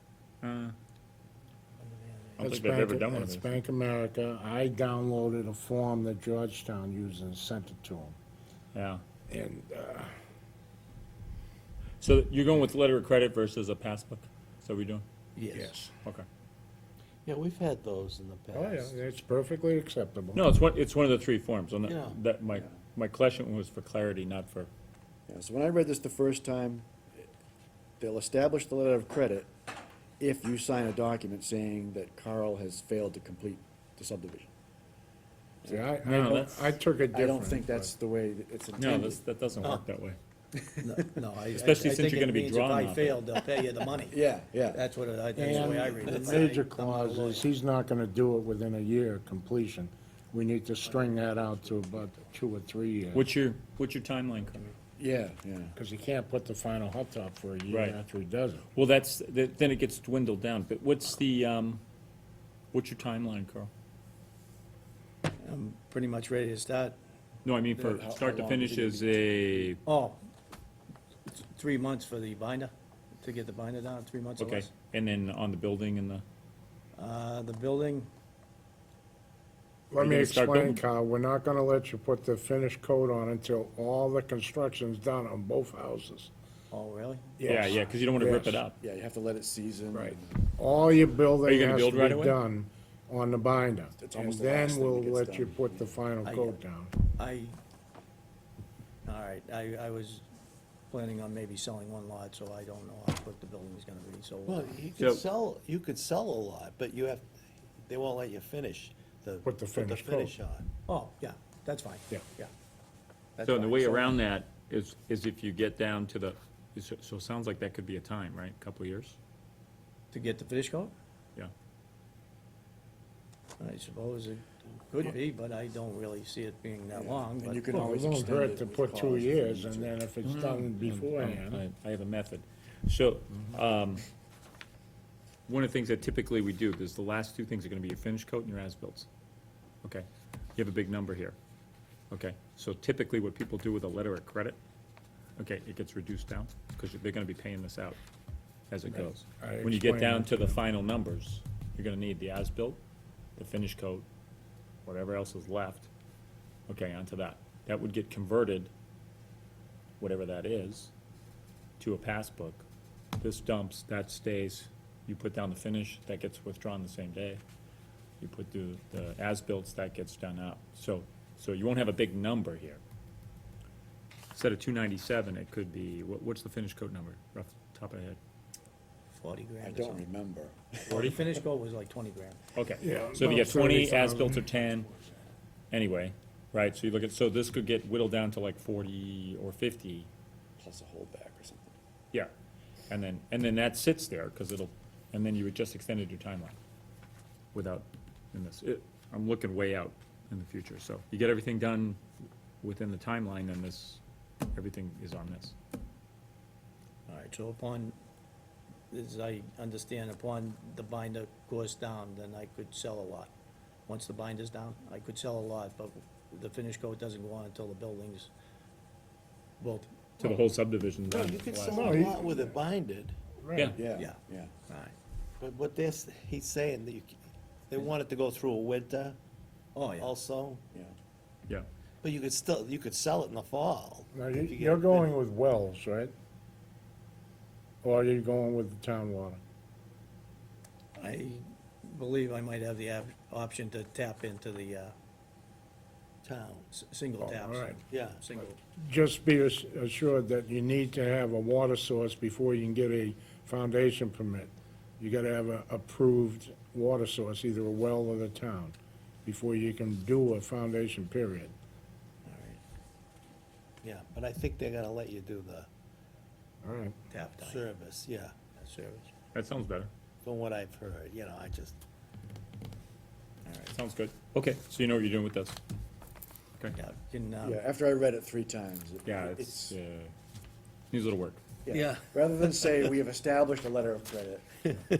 Uh, I don't It's think I've ever Bank- done one of It's these. Bank America. I downloaded a form that Georgetown used and sent it to them. Yeah. And, uh, So you're going with letter of credit versus a passbook? Is that what you're doing? yes. Okay. Yeah, we've had those in the Oh, yeah, past. it's perfectly acceptable. No, it's one, it's one of the three forms. I'm not- Yeah. That, my, my question was for clarity, not for, Yeah, so when I read this the first time, they'll establish the letter of credit if you sign a document saying that Carl has failed to complete the subdivision. See, I, I No, don't- that's- I took it different. I don't think but- that's the way that it's no, intended. that's, that doesn't uh, work that way. No, No, I, I I Especially since think you're gonna it be means if drawn I on it. failed, they'll pay you the money. Yeah, yeah, That's what, I- that's the way I read And the it. major clause is he's not gonna do it within a year of completion. We need to string that out to about two or three years. What's your, what's your timeline coming? yeah, yeah. Because he can't put the final hot top for a year Right. after he does it. Well, that's, th- then it gets dwindled down, but what's the, um, what's your timeline, Carl? I'm pretty much ready to start. No, I mean, for How- how start to long is finish it is a, Oh, it's three months for the binder, to get the binder down, three months or okay, less. and then on the building and the, Uh, the building, Let You me gonna start explain, building? Kyle, we're not gonna let you put the finished coat on until all the construction's done on both houses. oh, really? yeah, Yes. yeah, because you don't want to rip it Yes. up. Yeah, you have to let it season. Right. All your Are you building gonna has to build right be away? done on the binder. It's And almost the last then thing that we'll gets let you done. put the final I- coat down. I, all right, I, I was planning on maybe selling one lot, so I don't know how quick the building's gonna be, so. Well, you So- could sell, you could sell a lot, but you have, they won't let you finish the. Put the finish coat. finish on. Oh, yeah, that's fine. Yeah. Yeah. That's So the fine. way around that is, is if you get down to the, so, so it sounds like that could be a time, right? A Couple of years? To get the finish coat? Yeah. I suppose it could be, but I don't really see it being that long, And but. you can Well, it always won't extend hurt it to with put two calls if you years, need and to. Mm. then if it's done beforehand, Um, I, I have a method. So, um, one of the things that typically we do, is the last two things are gonna be your finish coat and your as-bills. Okay, you have a big number here. Okay, so typically what people do with a letter of credit, okay, it gets reduced down, because they're gonna be paying this out as it goes. I When you get explained down that to the final numbers, you're gonna need the as-built, the finish coat, whatever else is left, okay, onto that. That would get converted, whatever that is, to a passbook. This dumps, that stays, you put down the finish, that gets withdrawn the same day. You put the, the as-bills, that gets done out. So, so you won't have a big number here. Instead of two ninety-seven, it could be, what, what's the finish coat number, rough top of the head? Forty grand I or don't something. remember. The finish coat was like twenty grand. Okay, Yeah, so if you get about twenty 30,000. as-built or ten, anyway, right, so you look at, so this could get whittled down to like forty or fifty, Plus a holdback or something. yeah. And then, and then that sits there, because it'll, and then you would just extended your timeline without, in this, it, I'm looking way out in the future, so you get everything done within the timeline, then this, everything is on this. All right, so upon, as I understand, upon the binder goes down, then I could sell a lot. Once the binder's down, I could sell a lot, but the finish coat doesn't go on until the building's built. To the whole subdivision. No, done. you could Last- sell No, a you- lot with it binded, Yeah, Yeah, Yeah. yeah. All right. but what this, he's saying that you, c- they want it to go through a winter Oh, yeah. also, Yeah, yeah, but you could still, you could sell it in the fall. Now, if you- you get you're it going finished. with Wells, right? Or you're going with the town water? I believe I might have the op- option to tap into the, uh, Town, s- single Oh, taps. all right. yeah. Single. Just be ass- assured that you need to have a water source before you can get a foundation permit. You gotta have a approved water source, either a well or the town, before you can do a foundation period. All right. Yeah, but I think they're gonna let you do the All right, Tap time. service, yeah, Service. that sounds better. from what I've heard, you know, I just, Sounds good. Okay, so you know what you're doing with this. Okay. Yeah, can, uh, yeah, after I read it three times. it- Yeah, it's, uh, needs a little work. Yeah. Rather than say, we have established a letter of credit, We